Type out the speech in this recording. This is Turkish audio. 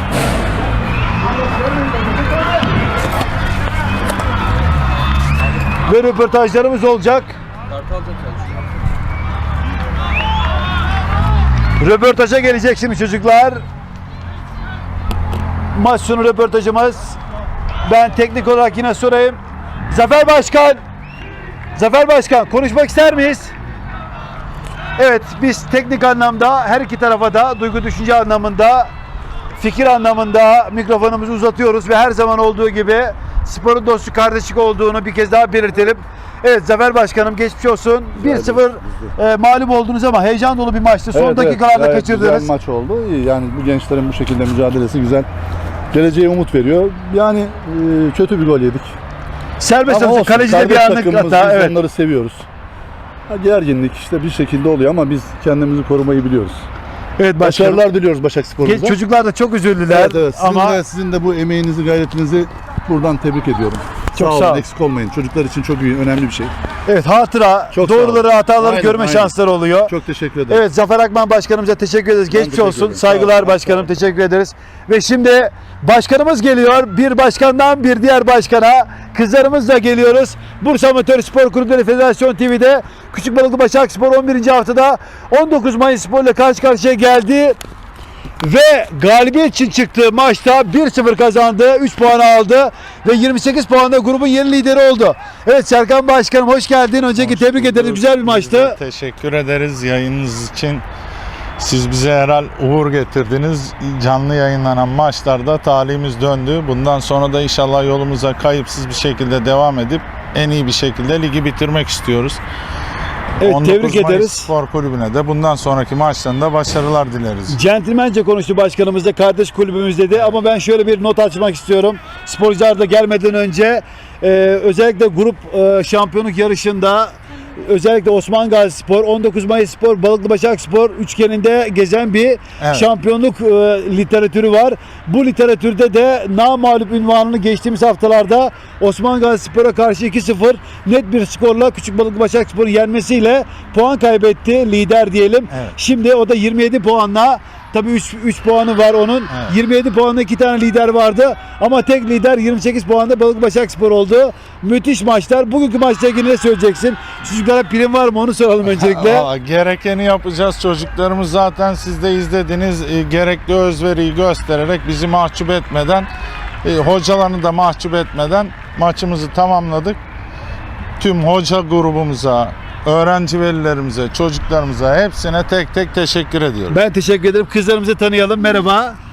Ve röportajlarımız olacak. Röportaja gelecek şimdi çocuklar. Maç sonu röportajımız. Ben teknik olarak yine sorayım. Zafer Başkan. Zafer Başkan konuşmak ister miyiz? Evet biz teknik anlamda her iki tarafa da duygu düşünce anlamında fikir anlamında mikrofonumuzu uzatıyoruz ve her zaman olduğu gibi sporun dostu kardeşlik olduğunu bir kez daha belirtelim. Evet Zafer Başkanım geçmiş olsun. 1-0 e, mağlup oldunuz ama heyecan dolu bir maçtı. Son Evet, evet, dakikalarda gayet kaçırdınız. Güzel maç oldu. Yani bu gençlerin bu şekilde mücadelesi güzel. Geleceğe umut veriyor. Yani e, kötü bir gol yedik. Serbest Ama atış, olsun, kaleci de bir serbest anlık takımımız, hata. Biz Evet. onları seviyoruz. Ha, gerginlik işte bir şekilde oluyor ama biz kendimizi korumayı biliyoruz. Evet başkanım. Başarılar diliyoruz Başak Spor'umuza. Genç çocuklar da çok üzüldüler Evet, evet. Sizin, ama de, sizin de bu emeğinizi, gayretinizi buradan tebrik ediyorum. Çok sağ olun, sağ eksik olmayın. Çocuklar için çok iyi, önemli bir şey. evet hatıra, Çok doğruları, hataları Aynen, görme aynen. şansları oluyor. Çok teşekkür ederim. Evet Zafer Akman Başkanımıza teşekkür ederiz. Geçmiş teşekkür olsun. ederim. Saygılar Sağ olun. Başkanım. Teşekkür ederiz. Ve şimdi başkanımız geliyor. Bir başkandan bir diğer başkana. Kızlarımızla geliyoruz. Bursa Amatör Spor Kulüpleri Federasyon TV'de Küçük Balıklı Başak Spor 11. haftada 19 Mayıs Spor ile karşı karşıya geldi. Ve galibiyet için çıktığı maçta 1-0 kazandı. 3 puan aldı. Ve 28 puanla grubun yeni lideri oldu. Evet Serkan Başkanım hoş geldin. Önceki tebrik ederiz. Güzel bir maçtı. Teşekkür ederiz yayınınız için. Siz bize herhal uğur getirdiniz. Canlı yayınlanan maçlarda talihimiz döndü. Bundan sonra da inşallah yolumuza kayıpsız bir şekilde devam edip en iyi bir şekilde ligi bitirmek istiyoruz. Evet, 19 tebrik Mayıs ederiz. Spor Kulübü'ne de bundan sonraki maçlarında başarılar dileriz. Centilmence konuştu başkanımız da kardeş kulübümüz dedi ama ben şöyle bir not açmak istiyorum. Sporcular da gelmeden önce e, özellikle grup e, şampiyonluk yarışında özellikle Osman Gazi Spor, 19 Mayıs Spor, Balıklı Başak Spor üçgeninde gezen bir Evet. şampiyonluk e, literatürü var. Bu literatürde de namağlup ünvanını geçtiğimiz haftalarda Osman Gazi Spor'a karşı 2-0 net bir skorla Küçük Balıklı Başak Spor'u yenmesiyle puan kaybetti. Lider diyelim. Evet. Şimdi o da 27 puanla Tabii 3 3 puanı var onun. Evet. 27 puanlı iki tane lider vardı. Ama tek lider 28 puanda Balık Başakspor oldu. Müthiş maçlar. Bugünkü maçla ilgili ne söyleyeceksin? Çocuklara prim var mı onu soralım öncelikle. Aa, gerekeni yapacağız. Çocuklarımız zaten siz de izlediniz. E, gerekli özveriyi göstererek bizi mahcup etmeden, e, hocalarını da mahcup etmeden maçımızı tamamladık. Tüm hoca grubumuza, öğrenci velilerimize, çocuklarımıza hepsine tek tek teşekkür ediyorum. Ben teşekkür ederim. Kızlarımızı tanıyalım. Merhaba.